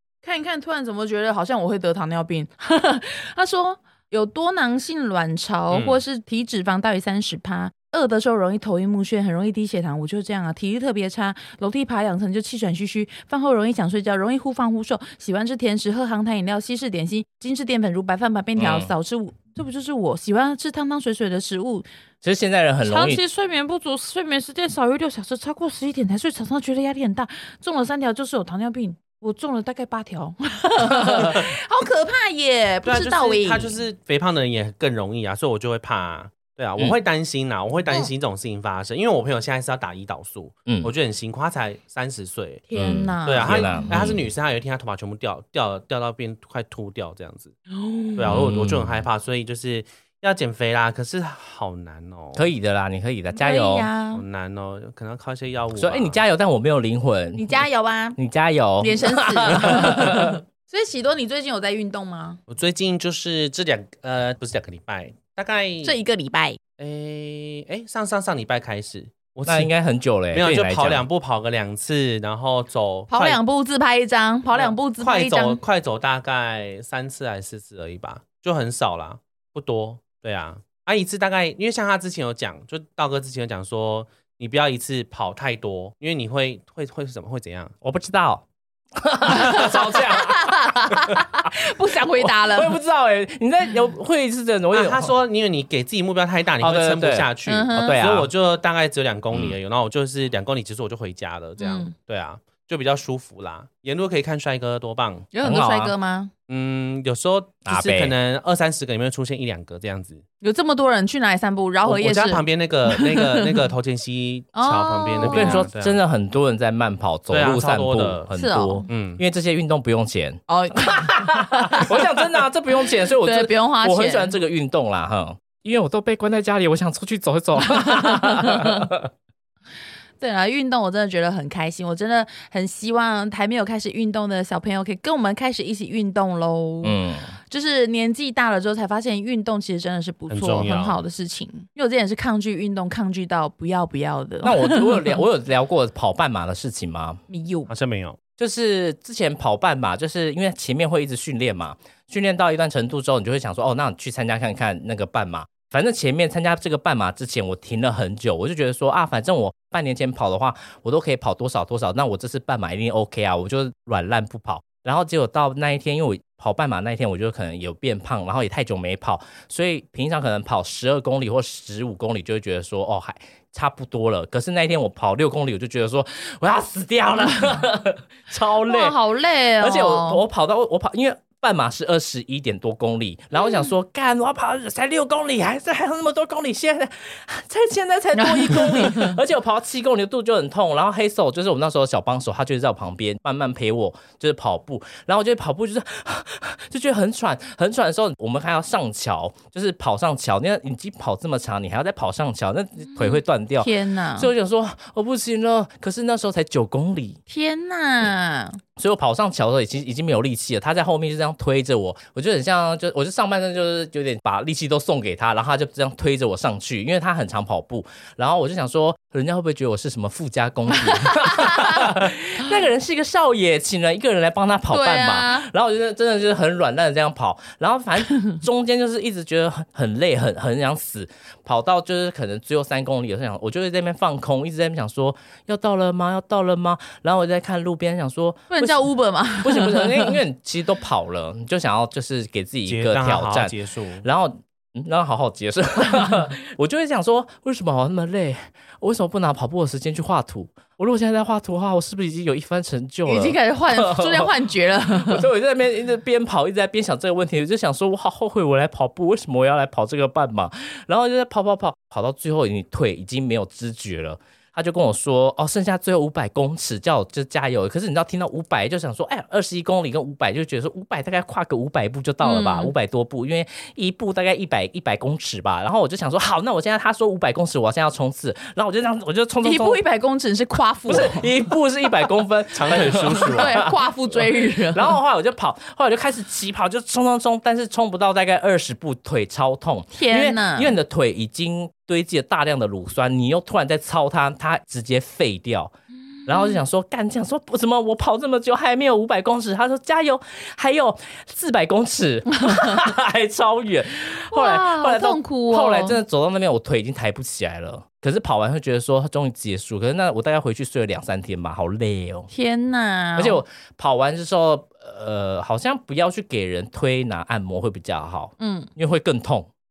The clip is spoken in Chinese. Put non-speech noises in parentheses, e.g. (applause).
看一看，突然怎么觉得好像我会得糖尿病？ (laughs) 他说有多囊性卵巢嗯或是体脂肪大于三十趴。饿的时候容易头晕目眩，很容易低血糖，我就这样啊，体力特别差，楼梯爬两层就气喘吁吁，饭后容易想睡觉，容易忽胖忽瘦，喜欢吃甜食、喝含糖饮料、西式点心、精致淀粉如白饭、白面条，嗯少吃五，这不就是我喜欢吃汤汤水水的食物，其实现在人很长容易期睡眠不足，睡眠时间少于六小时，超过十一点才睡，常常觉得压力很大。中了三条就是有糖尿病，我中了大概八条， (laughs) 好可怕耶！不对啊，知道欸就是诶、他就是肥胖的人也更容易啊，所以我就会怕、啊。对啊，我会担心呐、我会担心这种事情发生，因为我朋友现在是要打胰岛素，嗯我觉得很辛苦，她才三十岁。天哪，对啊，她天哪她是女生，她有一天她头发全部掉掉了掉到变快秃掉这样子。对啊，我我就很害嗯怕，所以就是要减肥啦，可是好难哦，可以的啦，你可以的，加油可以！好啊，难哦，可能要靠一些药物吧。说哎，你加油，但我没有灵魂，你加油啊，你加哦油，连生死。 (laughs) (laughs) 所以喜多，你最近有在运动吗？我最近就是这两呃不是两个礼拜，大概这一个礼拜，哎哎上上上礼拜开始，我那只应该很久嘞，没有对你就来跑讲两步，跑个两次，然后走跑快两步自拍一张，跑两步自拍快一走张。快走大概三次还是四次而已吧，就很少啦，不多。对啊，啊一次大概，因为像他之前有讲，就道哥之前有讲说，你不要一次跑太多，因为你会会会是什么会怎样？我不知 (laughs) 道， (laughs) 吵架，不想回答了我也。不知道哎、你在有会议是真的，我啊有、他说，因为你给自己目标太大，你哦会对对撑不对下去。嗯哼哦对啊，嗯所以我就大概只有两公里而已，然后我就是两公里结束我就回家了，这样。嗯对啊，就比较舒服啦。沿路可以看帅哥，多棒！有很多啊帅哥吗？嗯，有时候就阿是伯可能二三十个里面会出现一两个这样子。有这么多人去哪里散步？饶我河我夜市家。旁边那个那个那个头前溪哦桥旁边那我跟边啊，你说，对啊真，的很多人在慢跑、走对啊路、散步，超多的很是多、哦嗯， (laughs) 因为这些运动不用 (laughs) 钱。哦，我想真的、啊，这不用钱，所以我对，就不用花钱。我很喜欢这个运动啦，哈。因为我都被关在家里，我想出去走一 (laughs) 走。对啦，运动我真的觉得很开心，我真的很希望还没有开始运动的小朋友可以跟我们开始一起运动喽。嗯，就是年纪大了之后才发现运动其实真的是不很错、重很要好的事情。因为我之前也是抗拒运动，抗拒到不要不要的。那我我有聊我有聊过跑半马的事情吗？没有好像没有，就是之前跑半马，就是因为前面会一直训练嘛，训练到一段程度之后，你就会想说，哦，那你去参加看看那个半马。反正前面参加这个半马之前，我停了很久，我就觉得说啊，反正我半年前跑的话，我都可以跑多少多少，那我这次半马一定 OK 啊，我就软烂不跑。然后结果到那一天，因为我跑半马那一天，我就可能有变胖，然后也太久没跑，所以平常可能跑十二公里或十五公里就会觉得说，哦，还差不多了。可是那一天我跑六公里，我就觉得说我要死掉了，超累 (laughs) 哇，。好累哦！而且我我跑到我跑，因为半马是二十一点多公里，然后嗯我想说，干，我要跑才六公里，还是还有那么多公里，现在才现在才多一公 (laughs) 里，而且我跑到七公里的肚就很痛。然后黑手就是我们那时候的小帮手，他就是在我旁边慢慢陪我，就是跑步。然后我觉得跑步就是 (laughs) 就觉得很喘，很喘的时候，我们还要上桥，就是跑上桥，那已经跑这么长，你还要再跑上桥，那腿会断掉。嗯天哪，所以我想说，我不行了。可是那时候才九公里，天哪，所以我跑上桥的时候已经已经没有力气了，他在后面就这样推着我，我就很像就我就上半身就是有点把力气都送给他，然后他就这样推着我上去，因为他很常跑步，然后我就想说，人家会不会觉得我是什么富家公子？ (laughs) 那个人是一个少爷，请了一个人来帮他跑对半马，啊，然后我觉得真的就是很软烂的这样跑，然后反正中间就是一直觉得很很累，很很想死，跑到就是可能只有三公里，我就想我就会在那边放空，一直在那边想说要到了吗？要到了吗？然后我就在看路边想说，不能叫 Uber 吗？不行不行，因为因为你其实都跑了，你就想要就是给自己一结个让它好挑好战，结束。然后。嗯让他好好结束， (laughs) 我就会想说，为什么我那么累？我为什么不拿跑步的时间去画图？我如果现在在画图的话，我是不是已经有一番成就了？已经开始幻，出现幻觉了。我所以我就在那边一直边跑，一直在边想这个问题，我就想说，我好后悔我来跑步，为什么我要来跑这个半马？然后就在跑跑跑，跑到最后你腿已经没有知觉了。他就跟我说：“哦，剩下最后五百公尺，叫我就加油。”可是你知道，听到五百就想说：“哎，二十一公里跟五百，就觉得说五百大概跨个五百步就到了吧，嗯五百、多步，因为一步大概一百一百公尺吧。”然后我就想说：“好，那我现在他说五百公尺，我现在要冲刺。”然后我就这样，我就冲冲一冲，步一百公尺是夸父不，是一步是一百公分，长腿叔叔啊，对，夸父追日。然后后来我就跑，后来我就开始起跑，就冲冲冲，但是冲不到大概二十步，腿超痛，天因为哪因为你的腿已经堆积了大量的乳酸，你又突然在操它，它直接废掉。嗯然后就想说，干，想说怎么我跑这么久还没有五百公尺？他说加油，还有四百公尺， (laughs) 还超远。后来哇后来到好痛苦哦后来真的走到那边，我腿已经抬不起来了。可是跑完会觉得说终于结束，可是那我大概回去睡了两三天吧，好累哦。天哪！而且我跑完之后，呃，好像不要去给人推拿按摩会比较好，嗯，因为会更痛，